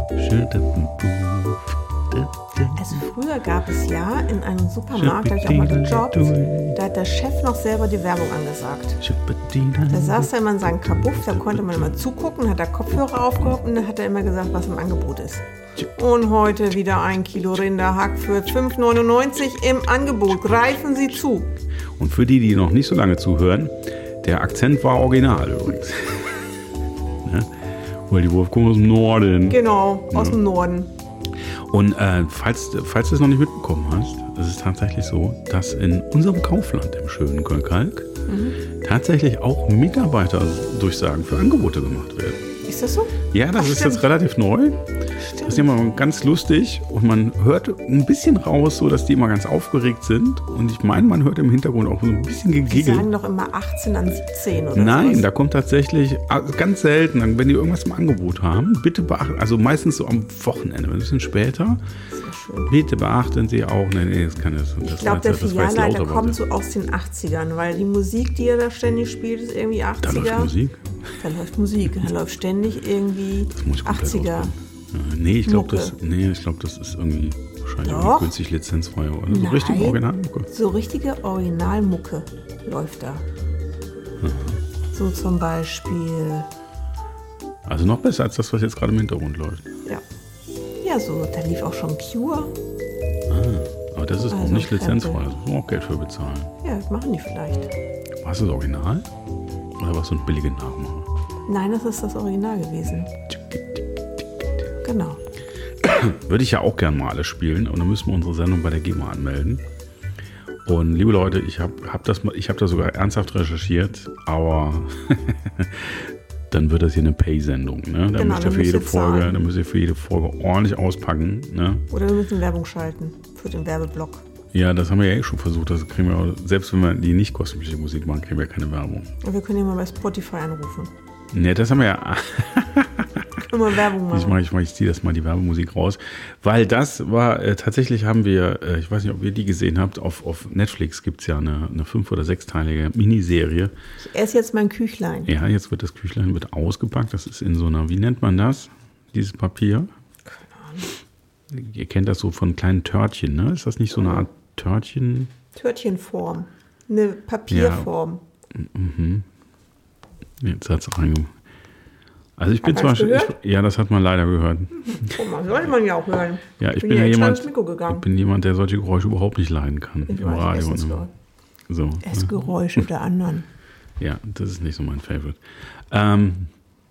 Also früher gab es ja in einem Supermarkt, da habe ich auch mal gejobbt, da hat der Chef noch selber die Werbung angesagt. Da saß er immer in seinem Kabuff, da konnte man immer zugucken, hat der Kopfhörer aufgehoben und dann hat er immer gesagt, was im Angebot ist. Und heute wieder ein Kilo Rinderhack für 5,99 im Angebot. Greifen Sie zu. Und für die, die noch nicht so lange zuhören, der Akzent war original übrigens. Weil die Wurf kommt aus dem Norden. Genau, aus dem Norden. Und äh, falls, falls du es noch nicht mitbekommen hast, es ist tatsächlich so, dass in unserem Kaufland im schönen Köln-Kalk tatsächlich auch Mitarbeiterdurchsagen für Angebote gemacht werden. Ist das so? Ja, das Ach, ist stimmt. jetzt relativ neu. Das ist immer ganz lustig und man hört ein bisschen raus, so dass die immer ganz aufgeregt sind. Und ich meine, man hört im Hintergrund auch so ein bisschen Die Gegigel. sagen doch immer 18 an 17 oder Nein, sowas. da kommt tatsächlich also ganz selten, wenn die irgendwas im Angebot haben, bitte beachten, also meistens so am Wochenende, ein bisschen später, Sehr schön. bitte beachten Sie auch, nee, nee, das kann das, das Ich glaube, der die Filialleiter kommt so aus den 80ern, weil die Musik, die er da ständig spielt, ist irgendwie 80er. Da läuft Musik. Da läuft Musik. Da läuft ständig irgendwie Das muss ich komplett 80er. ausblenden. Ja, nee, ich glaube, das, nee, ich glaub, das ist irgendwie wahrscheinlich Doch. irgendwie günstig lizenzfrei oder so richtig Nein. Originalmucke. So richtige Originalmucke läuft da. So zum Beispiel, Also noch besser als das, was jetzt gerade im Hintergrund läuft. ja. Ja, so, da lief auch schon Cure. Aber das ist auch Also nicht Krempel. lizenzfrei, da muss man auch Geld für bezahlen. Ja, das machen die vielleicht. War es das Original? Oder war es so ein billiger Nachmacher? Nein, das ist das Original gewesen. Genau. Würde ich ja auch gern mal alles spielen, aber dann müssen wir unsere Sendung bei der GEMA anmelden. Und liebe Leute, ich habe hab das, ich hab da sogar ernsthaft recherchiert, aber dann wird das hier eine Pay-Sendung. Ne? Da Genau, müsst ihr dann für jede Folge, zahlen. dann müsst ihr für jede Folge ordentlich auspacken. Ne? Oder wir müssen Werbung schalten für den Werbeblock. Ja, das haben wir ja eh schon versucht. Das kriegen wir, auch- selbst wenn wir die nicht kostenpflichtige Musik machen, kriegen wir keine Werbung. Und wir können ja mal bei Spotify anrufen. Ne, das haben wir ja. Immer Werbung Ich machen. mache, ich, mach, ich ziehe das mal die Werbemusik raus, weil das war äh, tatsächlich haben wir, äh, ich weiß nicht, ob ihr die gesehen habt, auf, auf Netflix gibt es ja eine, eine fünf- oder sechsteilige Miniserie. Ich esse jetzt mein Küchlein. Ja, jetzt wird das Küchlein wird ausgepackt. Das ist in so einer, wie nennt man das? Dieses Papier? Ihr kennt das so von kleinen Törtchen, ne? Ist das nicht so eine Art Törtchen? Törtchenform. Eine Papierform. Jetzt hat es reinge. Also ich bin Hat zum Beispiel, ich, ja, das hat man leider gehört. Guck mal, sollte man ja auch hören. Ja, ich bin, ja ja jemand, ich bin jemand, der solche Geräusche überhaupt nicht leiden kann Ich im weiß, Radio. Ne? Essensgeräusche. So, Essgeräusche der anderen. ja, das ist nicht so mein Favorite. Ähm,